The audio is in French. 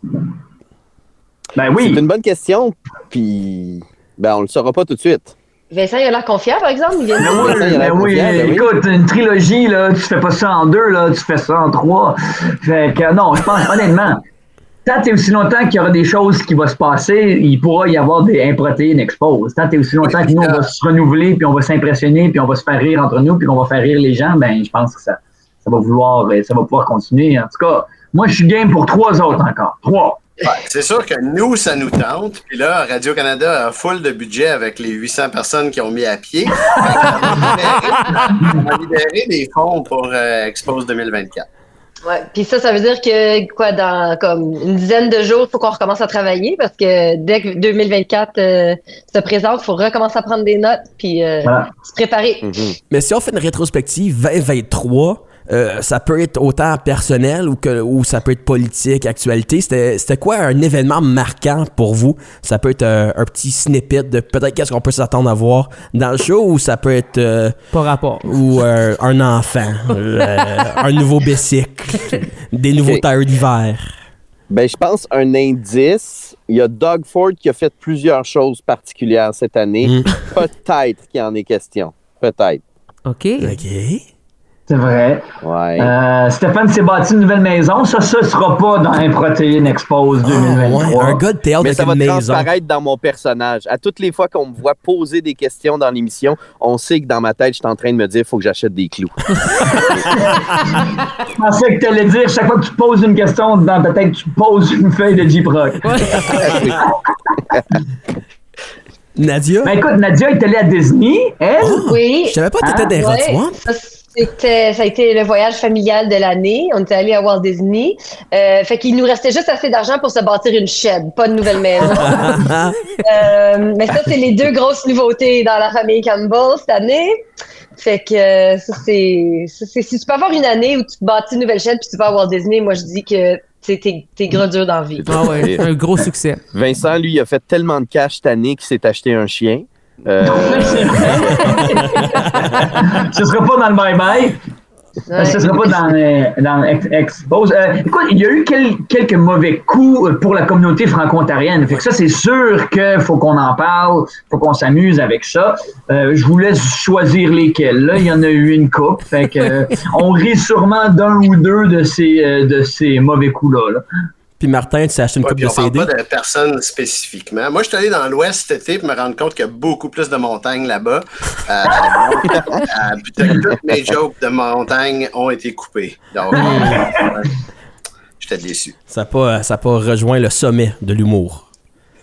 ben c'est oui. une bonne question. Puis, ben, on le saura pas tout de suite. Vincent, il a l'air confiant, par exemple. Il vient de Ben dire- oui, il y en a ben oui, plusieurs, ben oui. écoute, une trilogie, là, tu fais pas ça en deux, là, tu fais ça en trois. Fait que non, je pense honnêtement, tant et aussi longtemps qu'il y aura des choses qui vont se passer, il pourra y avoir des improtéines exposes. Tant et aussi longtemps que nous, on va se renouveler, puis on va s'impressionner, puis on va se faire rire entre nous, puis qu'on va faire rire les gens, ben je pense que ça, ça va vouloir, euh, ça va pouvoir continuer. En tout cas, moi, je suis game pour trois autres encore. Trois. C'est sûr que nous, ça nous tente. Puis là, Radio-Canada a full de budget avec les 800 personnes qui ont mis à pied. On va libérer- on va libérer des fonds pour euh, Expose 2024. Ouais. Puis ça, ça veut dire que, quoi, dans comme une dizaine de jours, il faut qu'on recommence à travailler parce que dès que 2024 euh, se présente, il faut recommencer à prendre des notes puis euh, Voilà. se préparer. Mais si on fait une rétrospective 2023, euh, ça peut être autant personnel ou, que, ou ça peut être politique, actualité. C'était c'était quoi un événement marquant pour vous? Ça peut être euh, un petit snippet de peut-être qu'est-ce qu'on peut s'attendre à voir dans le show ou ça peut être euh, Pas rapport. ou euh, un enfant, euh, un nouveau bicycle, des nouveaux Ok. tailleurs d'hiver. Ben, je pense un indice. Il y a Doug Ford qui a fait plusieurs choses particulières cette année. Mm. Peut-être qu'il en est question. Peut-être. OK. OK. C'est vrai. Ouais. Euh, Stéphane s'est bâti une nouvelle maison. Ça, ce sera pas dans un Protéine Expose Ah, ouais, 2023. un gars de théâtre Mais avec ça va une maison. transparaître dans mon personnage. À toutes les fois qu'on me voit poser des questions dans l'émission, on sait que dans ma tête, je suis en train de me dire faut que j'achète des clous. Je pensais que tu allais dire chaque fois que tu poses une question dans ta tête, tu poses une feuille de J-Proc. Nadia, Ben écoute, Nadia est allée à Disney, elle. Oui. je savais pas que t'étais des Ah, Ouais, Rottweilers. ça, c'était- ça a été le voyage familial de l'année. On était allé à Walt Disney. Euh, fait qu'il nous restait juste assez d'argent pour se bâtir une shed, pas de nouvelle maison. Euh, mais ça, c'est les deux grosses nouveautés dans la famille Campbell cette année. Fait que euh, ça, c'est. ça, c'est- Si tu peux avoir une année où tu te bâtis une nouvelle chaîne puis tu vas à Walt Disney, moi, je dis que c'est- t'es t'es gros dur dans la vie. Ah ouais, un gros succès. Vincent, lui, il a fait tellement de cash cette année qu'il s'est acheté un chien. Euh, Ce sera pas dans le bye-bye. Ouais. Ce sera pas dans, euh, dans Ex- Expose. Euh, écoute, il y a eu quel- quelques mauvais coups euh, pour la communauté franco-ontarienne. Fait que ça, c'est sûr qu'il faut qu'on en parle, faut qu'on s'amuse avec ça. Euh, je vous laisse choisir lesquels. Là, il y en a eu une coupe. Fait que, euh, on rit sûrement d'un ou deux de ces, euh, de ces mauvais coups-là. là. Puis Martin, tu t'es acheté une Ouais, coupe puis de on parle CD. pas de personnes spécifiquement. Moi, je suis allé dans l'Ouest cet été pour me rendre compte qu'il y a beaucoup plus de montagnes là-bas. Euh, euh, puis toutes mes jokes de montagne ont été coupées. Donc, Hmm. euh, j'étais déçu. Ça n'a pas, euh, ça a pas rejoint le sommet de l'humour.